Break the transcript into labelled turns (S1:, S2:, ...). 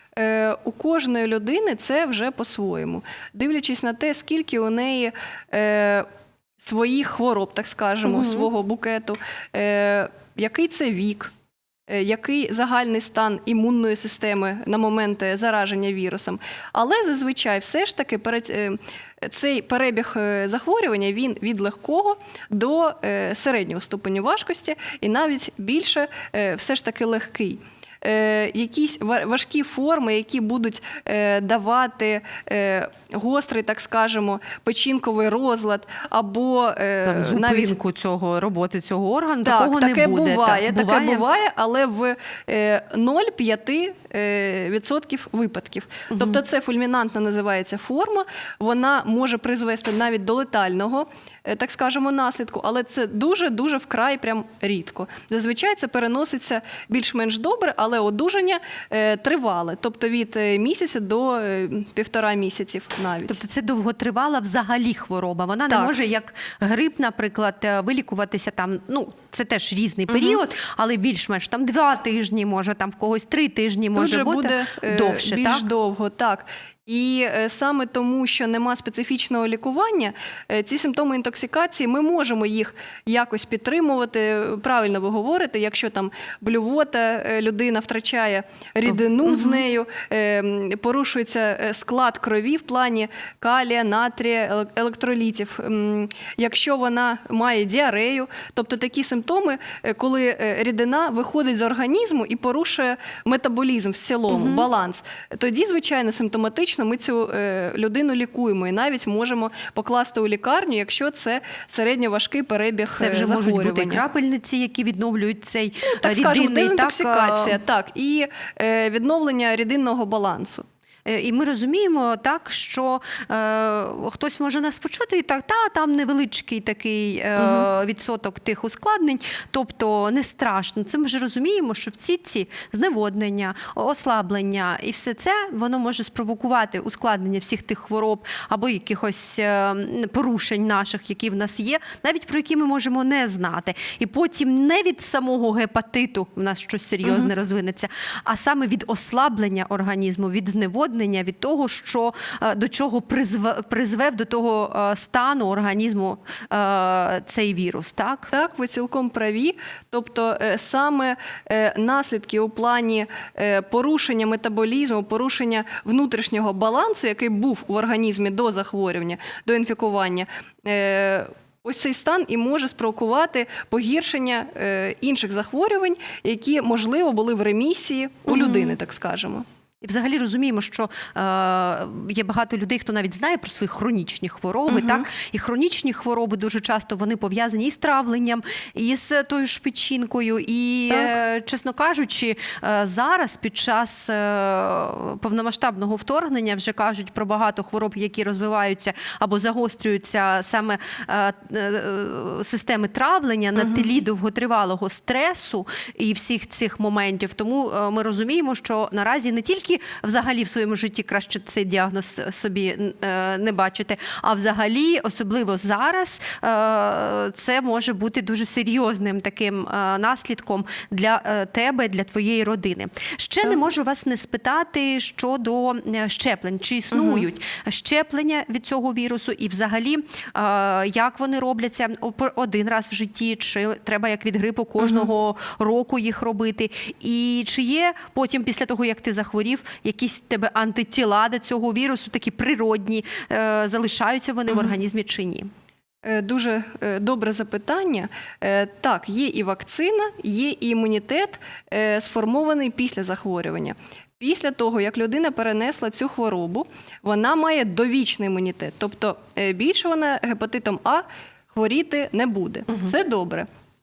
S1: У кожної людини це вже по-своєму, дивлячись на те, скільки у неї своїх хвороб, так скажемо,
S2: Мгм.
S1: свого букету, е, який це вік. е, який загальний стан імунної системи на момент зараження вірусом. Але зазвичай все ж таки перед, е, цей перебіг е, захворювання він від легкого до е, середнього ступеню важкості і навіть більше е, все ж таки легкий. Е, якісь ва- важкі форми, які будуть е, давати е, гострий, так скажемо, печінковий розлад, або е,
S2: Там,
S1: навіть
S2: цього роботи цього органу,
S1: так,
S2: такого
S1: таке
S2: не буде.
S1: буває,
S2: Так,
S1: таке буває, але в е, 0,5% е, відсотків випадків. Тобто це фульмінантна називається форма. Вона може призвести навіть до летального, так скажемо, наслідку, але це дуже дуже вкрай прям рідко. Зазвичай це переноситься більш-менш добре, але одужання е, тривале, тобто від е, місяця до е, півтора місяців навіть.
S2: Тобто це довготривала взагалі хвороба. Вона
S1: Так.
S2: не може, як грип, наприклад, е, вилікуватися там. Ну це теж різний період, але більш-менш там два тижні, може там в когось три тижні може
S1: Дуже
S2: бути
S1: буде е,
S2: довше.
S1: більш
S2: так?
S1: довго, так. І е, саме тому, що нема специфічного лікування, е, ці симптоми інтоксикації, ми можемо їх якось підтримувати. Правильно ви говорите, якщо там блювота, е, людина втрачає рідину з нею, порушується склад крові в плані калія, натрія, електролітів. Якщо вона має діарею, тобто такі симптоми, коли рідина виходить з організму і порушує метаболізм в цілому, баланс, тоді, звичайно, симптоматично ми цю е, людину лікуємо і навіть можемо покласти у лікарню, якщо це середньоважкий перебіг
S2: Це вже
S1: е,
S2: можуть бути крапельниці, які відновлюють цей
S1: Так скажемо,
S2: рідинний скажемо,
S1: дезінтоксикація,
S2: так,
S1: так, і е, відновлення рідинного балансу.
S2: Е, І ми розуміємо так, що е, хтось може нас почути і так, та там невеличкий такий е, відсоток тих ускладнень, тобто не страшно. Це ми ж розуміємо, що всі ці зневоднення, ослаблення і все це воно може спровокувати ускладнення всіх тих хвороб або якихось е, порушень наших, які в нас є, навіть про які ми можемо не знати. І потім не від самого гепатиту в нас щось серйозне розвинеться, а саме від ослаблення організму, від зневоднення, від того, що е, до чого призве, призвев до того е, стану організму е, цей вірус. Так?
S1: Так, ви цілком праві. Тобто, саме наслідки у плані порушення метаболізму, порушення внутрішнього балансу, який був в організмі до захворювання, до інфікування. Ось цей стан і може спровокувати погіршення інших захворювань, які можливо були в ремісії у людини, так скажемо.
S2: І взагалі розуміємо, що е, є багато людей, хто навіть знає про свої хронічні хвороби. Так і хронічні хвороби дуже часто вони пов'язані із травленням, і з тою ж печінкою. І,
S1: Так.
S2: е, чесно кажучи, е, зараз під час е, повномасштабного вторгнення вже кажуть про багато хвороб, які розвиваються або загострюються саме е, е, системи травлення на тлі довготривалого стресу і всіх цих моментів. Тому е, ми розуміємо, що наразі не тільки взагалі в своєму житті краще цей діагноз собі е, не бачити, а взагалі, особливо зараз, е, це може бути дуже серйозним таким е, наслідком для е, тебе, для твоєї родини. Ще не можу вас не спитати щодо е, щеплень, чи існують щеплення від цього вірусу, і взагалі е, як вони робляться один раз в житті, чи треба як від грипу кожного року їх робити, і чи є потім, після того як ти захворів, якісь тебе антитіла до цього вірусу, такі природні, е, залишаються вони в організмі чи ні?
S1: Е, Дуже е, добре запитання. Так, є і вакцина, є і імунітет, сформований після захворювання. Після того, як людина перенесла цю хворобу, вона має довічний імунітет. Тобто більше вона гепатитом А хворіти не буде. Це добре.